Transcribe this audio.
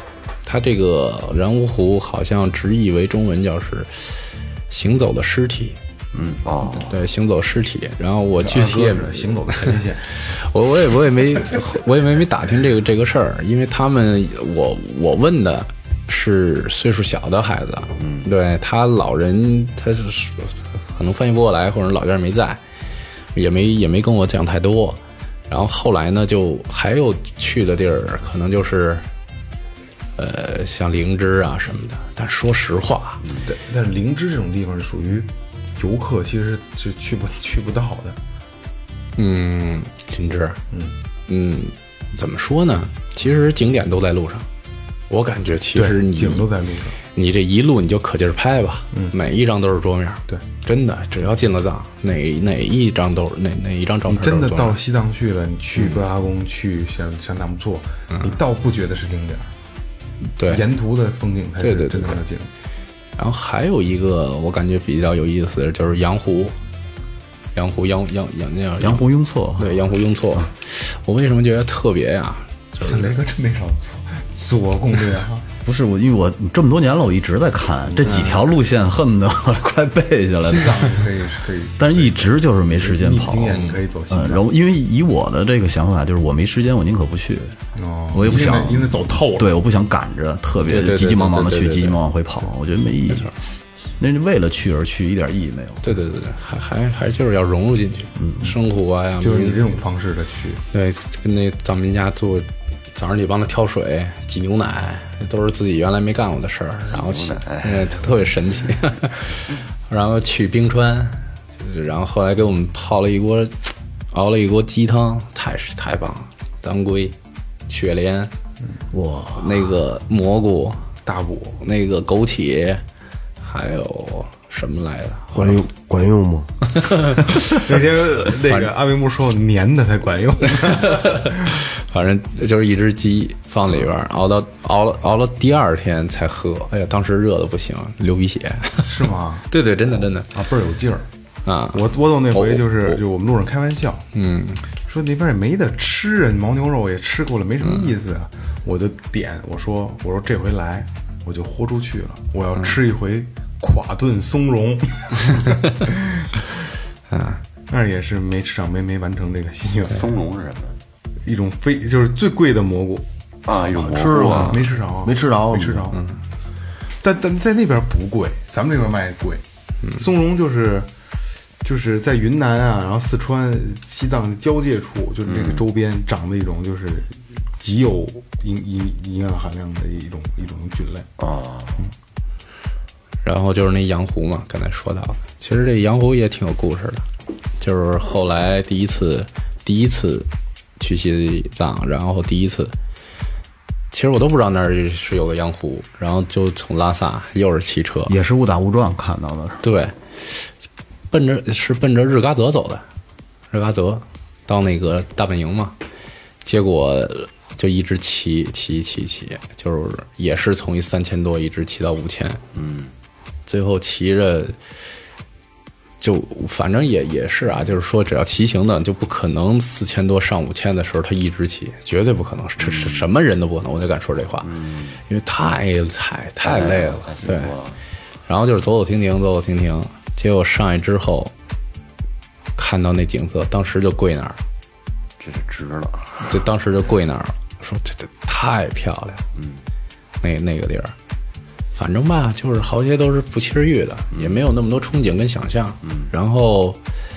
它这个然乌湖好像直译为中文叫是行走的尸体，嗯，哦，对，行走尸体。然后我具体也是行啊走的神仙，我我也我也没我也没没打听这个这个事儿，因为他们我我问的是岁数小的孩子，对他老人他是可能翻译不过来，或者老家没在，也没也没跟我讲太多。然后后来呢，就还有去的地儿，可能就是呃像灵芝啊什么的。但说实话，但但是灵芝这种地方是属于游客，其实是去不去不到的。嗯，林芝，嗯嗯，怎么说呢？其实景点都在路上，我感觉其实对你景都在路上，你这一路你就可劲儿拍吧，每一张都是桌面，对，真的，只要进了藏，哪哪一张都是哪哪一张照你片都是真的桌面到西藏去了，你去布达拉宫，去像像纳木错，你倒不觉得是景点儿，对沿途的风景才对是对对真正的景。然后还有一个我感觉比较有意思的就是羊湖，羊湖羊羊羊那样洋湖雍措，嗯对羊湖雍措，我为什么觉得特别呀、这雷哥真没少做做攻略啊哈。不是我，因为我这么多年了，我一直在看这几条路线，恨不得快背下来了西。藏你可以可以，但是一直就是没时间你跑。经验你可以走西嗯，然藏后因为以我的这个想法，就是我没时间，我宁可不去。哦，我也不因为想因为走透了。对，我不想赶着特别对对对急急忙忙的对对去，对对急急忙忙回跑，我觉得没意义。那是为了去而去，一点意义没有。对对对对，还还还就是要融入进去，嗯，生活啊呀，就是民你这种方式的去，对，跟那藏民家做，早上起帮他挑水、挤牛奶，那都是自己原来没干过的事儿。然后起，呃，特特别神奇。 然后去冰川，就是然后后来给我们泡了一锅，熬了一锅鸡汤，太是太棒了！当归、雪莲、哇，那个蘑菇、大补，那个枸杞，还有什么来着？管用管用吗？那天那个阿明不是说粘的才管用， 反正就是一只鸡放里边儿，熬到熬了熬了第二天才喝。哎呀，当时热的不行，流鼻血。是吗？ 对对，真的真的啊，倍儿有劲儿。啊，我我走那回就是我就我们路上开玩笑，嗯，说那边也没得吃啊，牦牛肉也吃过了，没什么意思啊。我就点我说我说这回来我就豁出去了，我要吃一回垮炖松茸。啊， 那也是没吃上，没没完成这个心愿。松茸是什么一种非就是最贵的蘑菇，啊？一种蘑吃菇了啊，吗没吃着啊，没吃着没嗯吃着。但但在那边不贵，咱们这边卖贵。嗯松茸就是就是在云南啊，然后四川、西藏交界处，就是嗯这个周边长的一种就是极有营营营养含量的一种一种菌类。哦然后就是那羊湖嘛，刚才说到的，其实这羊湖也挺有故事的，就是后来第一次第一次去西藏，然后第一次，其实我都不知道那儿是有个羊湖，然后就从拉萨又是骑车，也是误打误撞看到的。对，奔着是奔着日喀则走的，日喀则到那个大本营嘛，结果就一直骑骑骑骑，就是也是从一三千多一直骑到五千，嗯，最后骑着。就反正也也是啊，就是说，只要骑行的，就不可能四千多上五千的时候他一直骑，绝对不可能，这是什么人都不可能，我就敢说这话，因为太太太累了，太辛苦对，了。然后就是走走停停，走走停停。结果上去之后，看到那景色，当时就跪那儿，这是值了，就当时就跪那儿了，说这这太漂亮，嗯，那那个地儿，反正吧，就是好些都是不期而遇的，嗯也没有那么多憧憬跟想象，嗯，然后